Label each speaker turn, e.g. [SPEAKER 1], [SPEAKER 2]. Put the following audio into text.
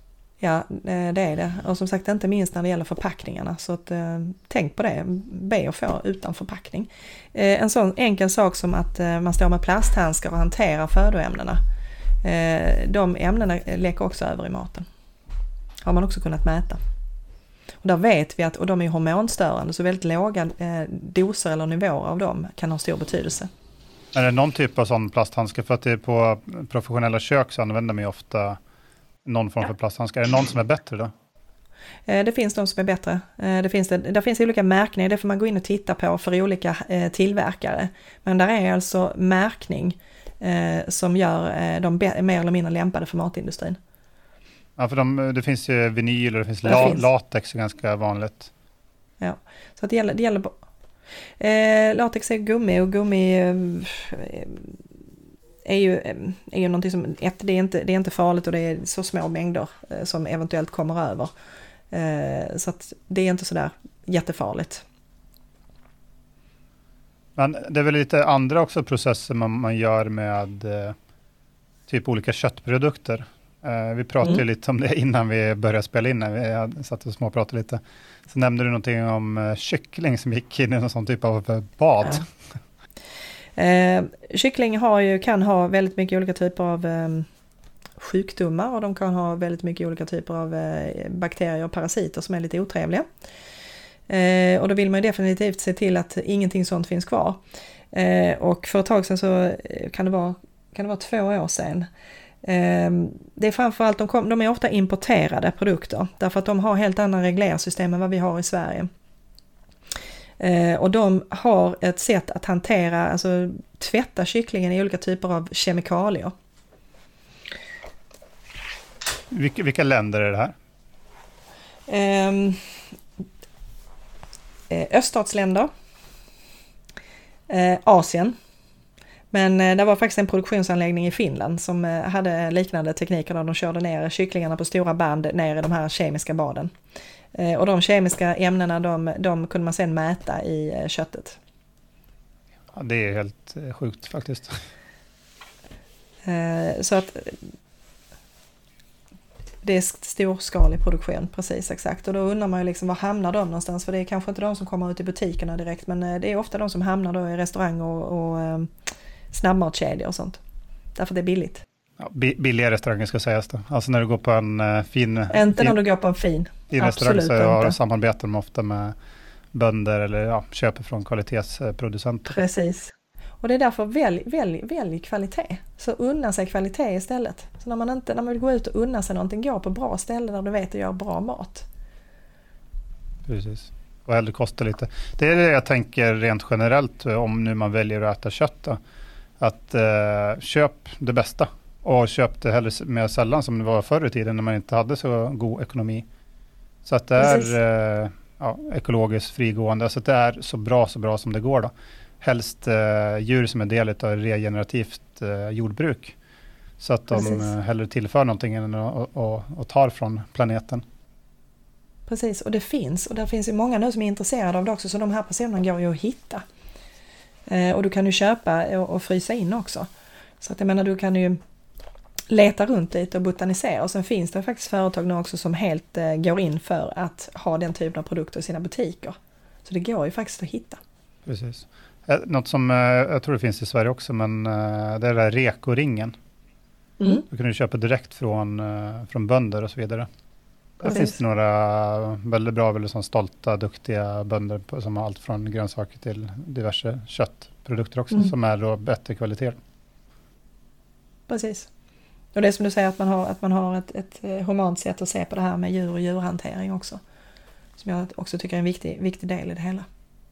[SPEAKER 1] Ja, eh, det är det. Och som sagt inte minst när det gäller förpackningarna. Så att, eh, tänk på det, be att få utan förpackning. Eh, en sån enkel sak som att eh, man står med plasthandskar och hanterar födoämnena. De ämnena läcker också över i maten. Har man också kunnat mäta. Och där vet vi att, och de är hormonstörande, så väldigt låga eh, doser eller nivåer av dem kan ha stor betydelse.
[SPEAKER 2] Är det någon typ av sån plasthandske? För att det är på professionella kök så använder man ju ofta någon form ja. för plasthandskar. Är det någon som är bättre då?
[SPEAKER 1] Eh, det finns de som är bättre. Eh, det finns, det, där finns olika märkningar, det får man gå in och titta på för olika tillverkare. Men där är alltså märkning som gör dem mer eller mindre lämpade för matindustrin.
[SPEAKER 2] Ja, för de, det finns ju vinyl och det finns, det la, finns. latex är ganska vanligt.
[SPEAKER 1] Ja, så det gäller, det gäller eh, latex är gummi och gummi eh, är ju, eh, är ju någonting som, ett, det är, inte, det är inte farligt och det är så små mängder eh, som eventuellt kommer över. Eh, så att det är inte sådär jättefarligt.
[SPEAKER 2] Men det är väl lite andra också processer man, man gör med eh, typ olika köttprodukter. Uh, vi pratade mm. lite om det innan vi började spela in, när vi satt och småpratade lite. Så nämnde du någonting om uh, kyckling som gick in i någon sån typ av bad.
[SPEAKER 1] Ja. Eh, kyckling har ju, kan ha väldigt mycket olika typer av eh, sjukdomar och de kan ha väldigt mycket olika typer av eh, bakterier och parasiter som är lite otrevliga. och då vill man ju definitivt se till att ingenting sånt finns kvar. och för ett tag sedan så kan det vara, kan det vara två år sedan det är framförallt, de, kom, de är ofta importerade produkter därför att de har helt andra reglersystem än vad vi har i Sverige. Ehm, och de har ett sätt att hantera, alltså tvätta kycklingen i olika typer av kemikalier.
[SPEAKER 2] Vilka, vilka länder är det här?
[SPEAKER 1] Um, öststatsländer, uh, Asien, men eh, det var faktiskt en produktionsanläggning i Finland som eh, hade liknande tekniker där de körde ner kycklingarna på stora band ner i de här kemiska baden. Eh, och de kemiska ämnena de, de kunde man sedan mäta i köttet.
[SPEAKER 2] Ja, det är helt sjukt faktiskt.
[SPEAKER 1] Så att det är storskalig produktion, precis exakt. Och då undrar man ju liksom var hamnar de någonstans? För det är kanske inte de som kommer ut i butikerna direkt men det är ofta de som hamnar då i restaurang och, och snabbmatskedjor och sånt. Därför det är billigt.
[SPEAKER 2] Ja, billiga restauranger ska sägas då. Alltså när du går på en uh, fin...
[SPEAKER 1] Inte när du går på en fin.
[SPEAKER 2] I restaurang så har, samarbetar de ofta med bönder eller ja, köper från kvalitetsproducenter.
[SPEAKER 1] Precis. Och det är därför välj, välj, välj kvalitet. Så unna sig kvalitet istället. Så när man, inte, när man vill gå ut och unna sig någonting, gå på bra ställen där du vet att gör bra mat.
[SPEAKER 2] Precis. Och hellre kosta lite. Det är det jag tänker rent generellt om nu man väljer att äta kött. Då att eh, köp det bästa och köp det hellre mer sällan som det var förr i tiden när man inte hade så god ekonomi. Så att det är eh, ja, ekologiskt frigående, så att det är så bra, så bra som det går då. Helst eh, djur som är del av regenerativt eh, jordbruk. Så att de Precis. Eh, hellre tillför någonting än och, och, och tar från planeten.
[SPEAKER 1] Precis, och det finns. Och det finns ju många nu som är intresserade av det också, så de här personerna går ju att hitta. Eh, och du kan ju köpa och, frysa in också. Så att jag menar, du kan ju leta runt lite och botanisera. Och sen finns det faktiskt företag nu också som helt eh, går in för att ha den typen av produkter i sina butiker. Så det går ju faktiskt att hitta.
[SPEAKER 2] Precis. Eh, något som jag tror det finns i Sverige också, men det är den där rekoringen.
[SPEAKER 1] Mm.
[SPEAKER 2] Då kan du köpa direkt från, från bönder och så vidare. Där finns det några väldigt bra, väldigt stolta, duktiga bönder som har allt från grönsaker till diverse köttprodukter också,
[SPEAKER 1] Mm.
[SPEAKER 2] som är då bättre kvalitet.
[SPEAKER 1] Precis. Och det är som du säger att man har, att man har ett, ett eh, humant sätt att se på det här med djur och djurhantering också. Som jag också tycker är en viktig, viktig del i det hela.